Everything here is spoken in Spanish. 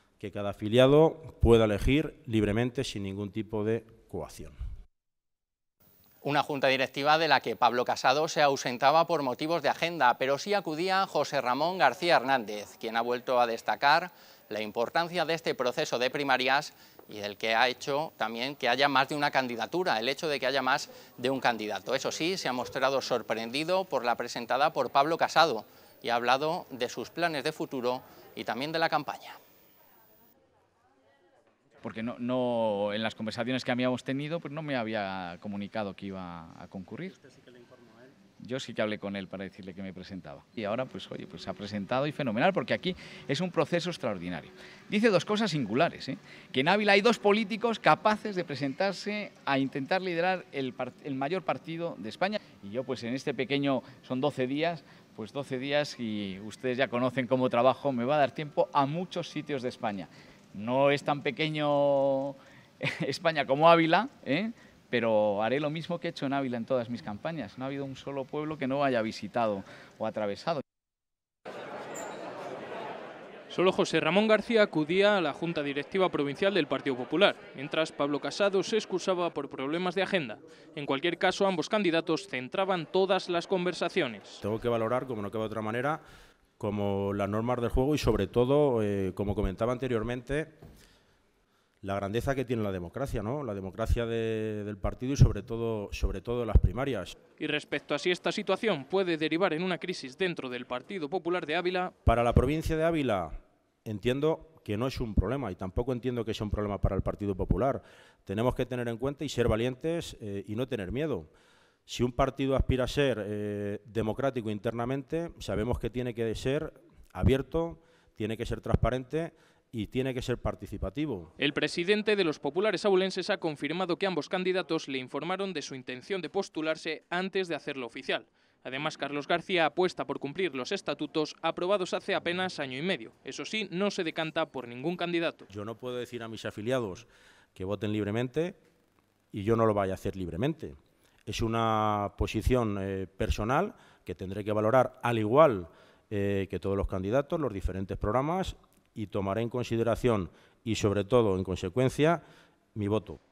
que cada afiliado pueda elegir libremente sin ningún tipo de coacción. Una junta directiva de la que Pablo Casado se ausentaba por motivos de agenda, pero sí acudía José Ramón García Hernández, quien ha vuelto a destacar la importancia de este proceso de primarias y el que ha hecho también que haya más de una candidatura, el hecho de que haya más de un candidato. Eso sí, se ha mostrado sorprendido por la presentada por Pablo Casado y ha hablado de sus planes de futuro y también de la campaña porque no, no, en las conversaciones que habíamos tenido pues no me había comunicado que iba a concurrir. Yo sí que hablé con él para decirle que me presentaba. Y ahora, pues oye, pues se ha presentado y fenomenal, porque aquí es un proceso extraordinario. Dice dos cosas singulares, ¿eh? que en Ávila hay dos políticos capaces de presentarse a intentar liderar el, el mayor partido de España. Y yo, pues en este pequeño, son 12 días, pues 12 días y ustedes ya conocen cómo trabajo, me va a dar tiempo a muchos sitios de España. No es tan pequeño España como Ávila, ¿eh? Pero haré lo mismo que he hecho en Ávila en todas mis campañas. No ha habido un solo pueblo que no haya visitado o atravesado. Solo José Ramón García acudía a la Junta Directiva Provincial del Partido Popular, mientras Pablo Casado se excusaba por problemas de agenda. En cualquier caso, ambos candidatos centraban todas las conversaciones. Tengo que valorar, como no queda de otra manera, como las normas del juego y sobre todo, eh, como comentaba anteriormente, la grandeza que tiene la democracia, ¿no? La democracia del partido y sobre todo, sobre todo las primarias. Y respecto a si esta situación puede derivar en una crisis dentro del Partido Popular de Ávila. Para la provincia de Ávila entiendo que no es un problema y tampoco entiendo que sea un problema para el Partido Popular. Tenemos que tener en cuenta y ser valientes eh, y no tener miedo. Si un partido aspira a ser eh, democrático internamente, sabemos que tiene que ser abierto, tiene que ser transparente y tiene que ser participativo. El presidente de los populares abulenses ha confirmado que ambos candidatos le informaron de su intención de postularse antes de hacerlo oficial. Además, Carlos García apuesta por cumplir los estatutos aprobados hace apenas año y medio. Eso sí, no se decanta por ningún candidato. Yo no puedo decir a mis afiliados que voten libremente y yo no lo vaya a hacer libremente. Es una posición eh, personal que tendré que valorar al igual eh, que todos los candidatos, los diferentes programas y tomaré en consideración y sobre todo en consecuencia mi voto.